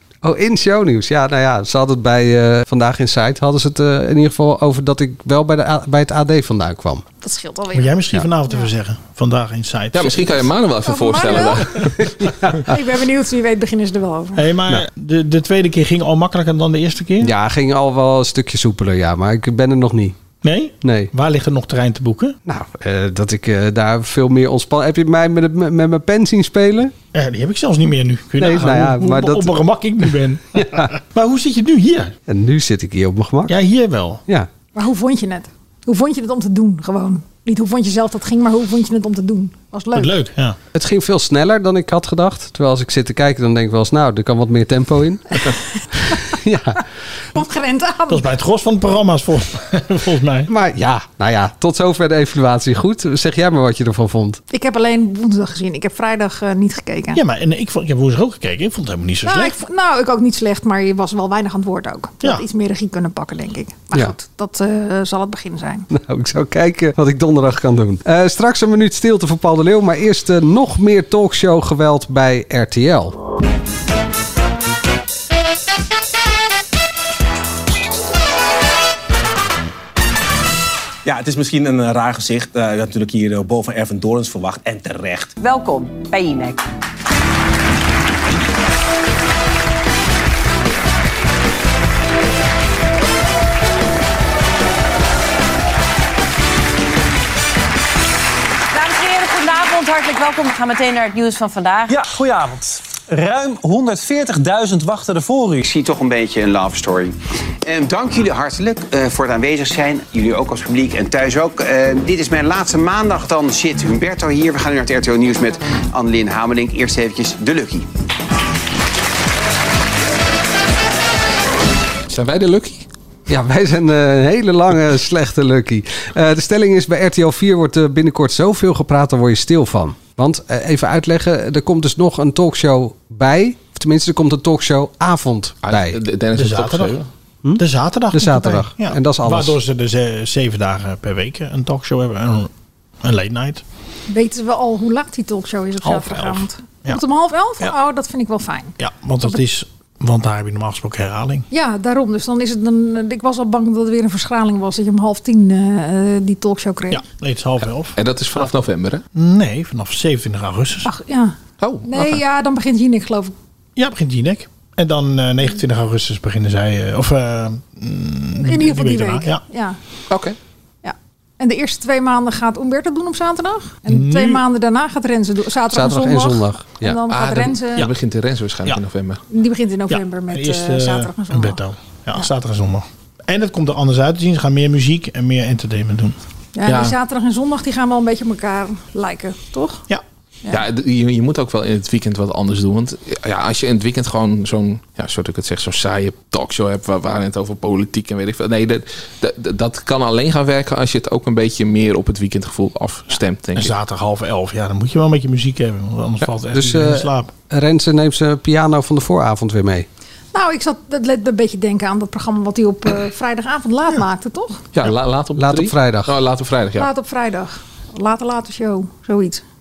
Oh, in shownieuws. Ja, nou ja, ze hadden het bij eh, Vandaag in Site. Hadden ze het eh, in ieder geval over dat ik wel bij, de, A- bij het AD vandaan kwam. Dat scheelt alweer. Moet jij misschien vanavond even zeggen. Vandaag in site. Ja, misschien kan je Manuel wel even Over voorstellen. Manuel? Ik ben benieuwd, wie weet beginnen ze er wel over. Hé, maar de, de tweede keer ging al makkelijker dan de eerste keer? Ja, ging al wel een stukje soepeler, ja. Maar ik ben er nog niet. Nee? Nee. Waar ligt er nog terrein te boeken? Nou, eh, dat ik eh, daar veel meer ontspannen... Heb je mij met, het- met, met mijn pen zien spelen? Eh, die heb ik zelfs niet meer nu. Kun je Nee, nagaan nou ja, hoe, hoe maar dat- op mijn gemak ik nu ben. Maar hoe zit je nu hier? En nu zit ik hier op mijn gemak. Ja, hier wel. Ja. Maar hoe vond je het? Hoe vond je het om te doen, gewoon? Niet hoe vond je zelf dat ging, maar hoe vond je het om te doen? Was het leuk. Leuk, ja. Het ging veel sneller dan ik had gedacht. Terwijl als ik zit te kijken, dan denk ik wel eens... Nou, er kan wat meer tempo in. Komt gerend aan. Dat is bij het gros van de programma's vol- volgens mij. Maar ja, nou ja, tot zover de evaluatie. Goed, zeg jij maar wat je ervan vond. Ik heb alleen woensdag gezien. Ik heb vrijdag eh, niet gekeken. Ja, maar en ik, vond, ik heb woensdag ook gekeken. Ik vond het helemaal niet zo nou, ik, slecht. vond- nou, ik ook niet slecht, maar je was wel weinig aan het woord ook. Je Ja. had iets meer regie kunnen pakken, denk ik. Maar Ja. goed, dat eh, zal het begin zijn. Nou, ik zou kijken wat ik donderdag kan doen. Eh, straks een minuut stilte voor Paul de Leeuw. Maar eerst eh, nog meer talkshow geweld bij RTL. Ja, het is misschien een eh, raar gezicht. Eh, je had natuurlijk hier eh, Bo van Erven Dorens verwacht. En terecht. Welkom bij INEC. Dames en heren, goedenavond. Hartelijk welkom. We gaan meteen naar het nieuws van vandaag. Ja, goedenavond. Ruim 140.000 wachten ervoor u. Ik zie toch een beetje een love story. En dank jullie hartelijk eh, voor het aanwezig zijn. Jullie ook als publiek en thuis ook. Eh, dit is mijn laatste maandag. Dan zit Humberto hier. We gaan nu naar het RTL Nieuws met Annelien Hamelink. Eerst eventjes de Lucky. Zijn wij de lucky? Ja, wij zijn eh, een hele lange, slechte lucky. Eh, de stelling is, bij RTL 4 wordt eh, binnenkort zoveel gepraat, daar word je stil van. Want, eh, even uitleggen, er komt dus nog een talkshow bij. Of tenminste, er komt een talkshowavond bij. Ah, De zaterdag. De zaterdag. Hm? De is erbij. zaterdag. Ja. En dat is alles. Waardoor ze dus eh, zeven dagen per week eh, een talkshow hebben. en Een, een late night. Weten we al hoe laat die talkshow is op Half zaterdagavond? elf. Ja. Komt om half elf? Ja. Oh, dat vind ik wel fijn. Ja, want dat is Want daar heb je normaal gesproken herhaling. Ja, daarom. Dus dan is het een. Ik was al bang dat het weer een verschraling was. Dat je om half tien eh, eh, die talkshow kreeg. Ja. Nee, het is half elf. En dat is vanaf november, hè? Nee, vanaf 27 augustus. Ach, ja. Oh, nee, ja, dan begint Jinek, geloof ik. Ja, begint Jinek. En dan eh, 29 augustus beginnen zij. eh, of eh, mm, In ieder geval die daarna, week. Ja. Oké. Ja. En de eerste twee maanden gaat Umberto doen op zaterdag. En Nu- twee maanden daarna gaat Renze doen. Zaterdag, en zondag. En dan gaat Renze. Ah, Dan begint de Renze waarschijnlijk in november. Die begint in november met Eerst eh, eh, zaterdag en zondag. Umberto. Ja, zaterdag en zondag. En het komt er anders uit te zien. Ze gaan meer muziek en meer entertainment doen. Ja, die zaterdag en zondag die gaan wel een beetje op elkaar lijken, toch? Ja. Ja, d- je, je moet ook wel in het weekend wat anders doen. Want ja, als je in het weekend gewoon zo'n, ja, zoals ik het zeg, zo'n saaie talkshow hebt waar, waarin het over politiek en weet ik veel. Nee, dat, dat, dat kan alleen gaan werken als je het ook een beetje meer op het weekendgevoel afstemt. Denk En ik. zaterdag half elf. Ja, dan moet je wel een beetje muziek hebben. Want anders valt echt Dus iedereen in eh slaap. Renze neemt zijn piano van de vooravond weer mee. Nou, ik zat dat let een beetje denken aan dat programma wat hij op eh, vrijdagavond laat maakte, toch? Ja, la- laat op Laat drie? op vrijdag. Oh, laat op vrijdag, ja. Laat op vrijdag. Later, later show. Zoiets. ja,